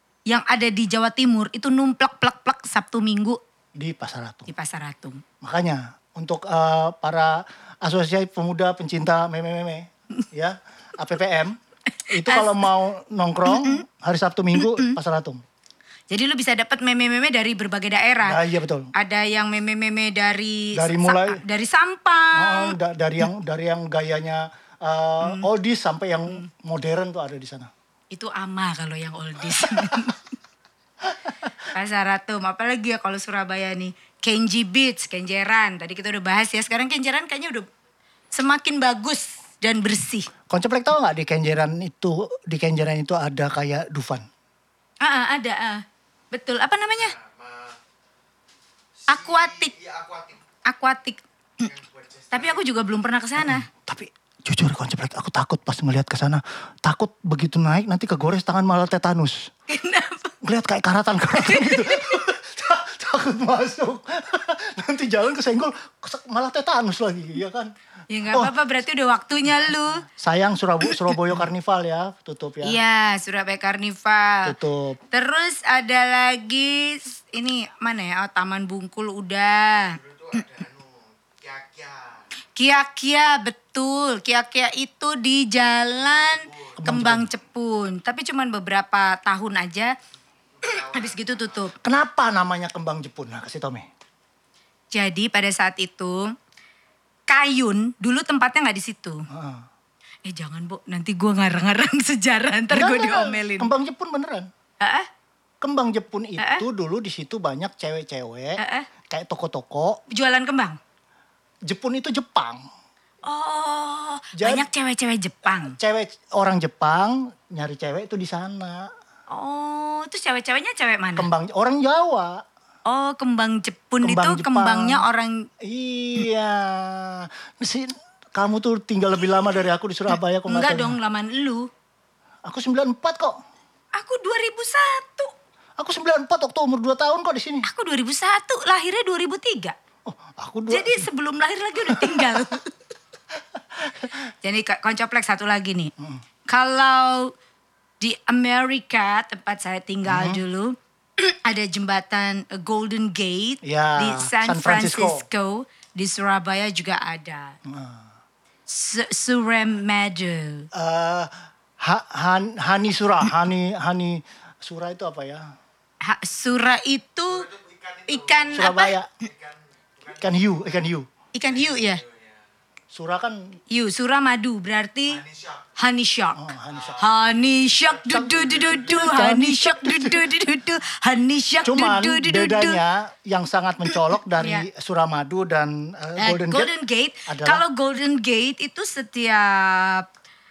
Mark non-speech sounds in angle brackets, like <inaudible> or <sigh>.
yang ada di Jawa Timur itu numplak plak plak Sabtu Minggu Di pasar atom. di Pasar Atom. Makanya untuk eh, para asosiasi pemuda pencinta <laughs> meme-meme ya, APPM itu kalau mau nongkrong hari Sabtu Minggu pasar atom. Jadi lu bisa dapat meme-meme dari berbagai daerah. Nah, iya betul. Ada yang meme-meme dari Dari mulai- dari sampah. Oh, da- dari yang dari yang gayanya eh, oldies sampai yang modern tuh ada di sana. Itu ama kalau yang <laughs> oldies. Pasar Atom, apalagi ya kalau Surabaya nih. Kenji Beach, Kenjeran. Tadi kita udah bahas ya. Sekarang Kenjeran kayaknya udah semakin bagus dan bersih. Konceplek tau nggak di Kenjeran itu di Kenjeran itu ada kayak Dufan. Ah, ah, ada. ah. Betul. Apa namanya? Sama Akuatik. iya akuatik Akuatik. Tapi aku juga belum pernah ke sana. Tapi jujur konceplek aku takut pas ngelihat ke sana. Takut begitu naik nanti kegores tangan malah tetanus. Kenapa? Ngelihat kayak karatan-karatan gitu. Ta- takut masuk. nanti jalan kesenggol kesek- malah tetanus lagi, ya kan? <laughs> Ya nggak Oh, apa-apa, berarti udah waktunya lu. sayang Surabaya Surabaya Karnival ya, tutup ya. Iya, Surabaya Karnival. Tutup. Terus ada lagi s- ini mana ya? Oh, Taman Bungkul udah. dulu tuh ada anu kia-kia Kia-kia betul. Kia-kia itu di Jalan Kembang Cepun. Tapi cuman beberapa tahun aja. <clears throat> Habis gitu tutup. Kenapa namanya kembang Jepun? Nah, kasih tau Mei. Jadi pada saat itu Kayun dulu tempatnya nggak di situ. Heeh. Eh jangan bu, nanti gue ngarang-ngarang <laughs> sejarah ntar gue Enggak, enggak, enggak. diomelin. Eh, Kembang Jepun beneran. Ah, ah, Kembang Jepun itu dulu di situ banyak cewek-cewek Heeh. kayak toko-toko. jualan kembang. Jepun itu Jepang. Oh, Jadi- banyak cewek-cewek Jepang. Cewek orang Jepang nyari cewek itu di sana. Oh, terus cewek-ceweknya cewek mana? Kembang orang Jawa. oh, kembang Jepun itu Kembang Jepang. kembangnya orang. Iya. Mesin kamu tuh tinggal lebih lama dari aku di Surabaya kok nggak Enggak tahu. dong, laman lu. Aku 94 kok. Aku 2001. Aku 94 waktu umur 2 tahun kok di sini. Aku 2001, lahirnya 2003. Oh, aku dua. Jadi sebelum lahir lagi udah tinggal. Jadi Ko- koncoplek satu lagi nih. Kalau di Amerika tempat saya tinggal dulu <clears throat> ada jembatan eh, Golden Gate Ya, di San, San Francisco. Francisco. di Surabaya juga ada. Su- Suramadu. Eh, Ha- Han- Hani Sura, Hani Hani Sura itu apa ya? Ha- Sura itu ikan apa? Surabaya. Ikan hiu, ikan hiu. Ikan hiu ya. Sura kan Hiu Suramadu berarti honey shark. honey honey shark. du du du du du honey shark du du du du du honey shark du cuman du du du du. bedanya yang sangat mencolok dari Iya. Suramadu dan eh, Eh, Golden, Golden Gate. Gate. adalah- Kalau Golden Gate itu setiap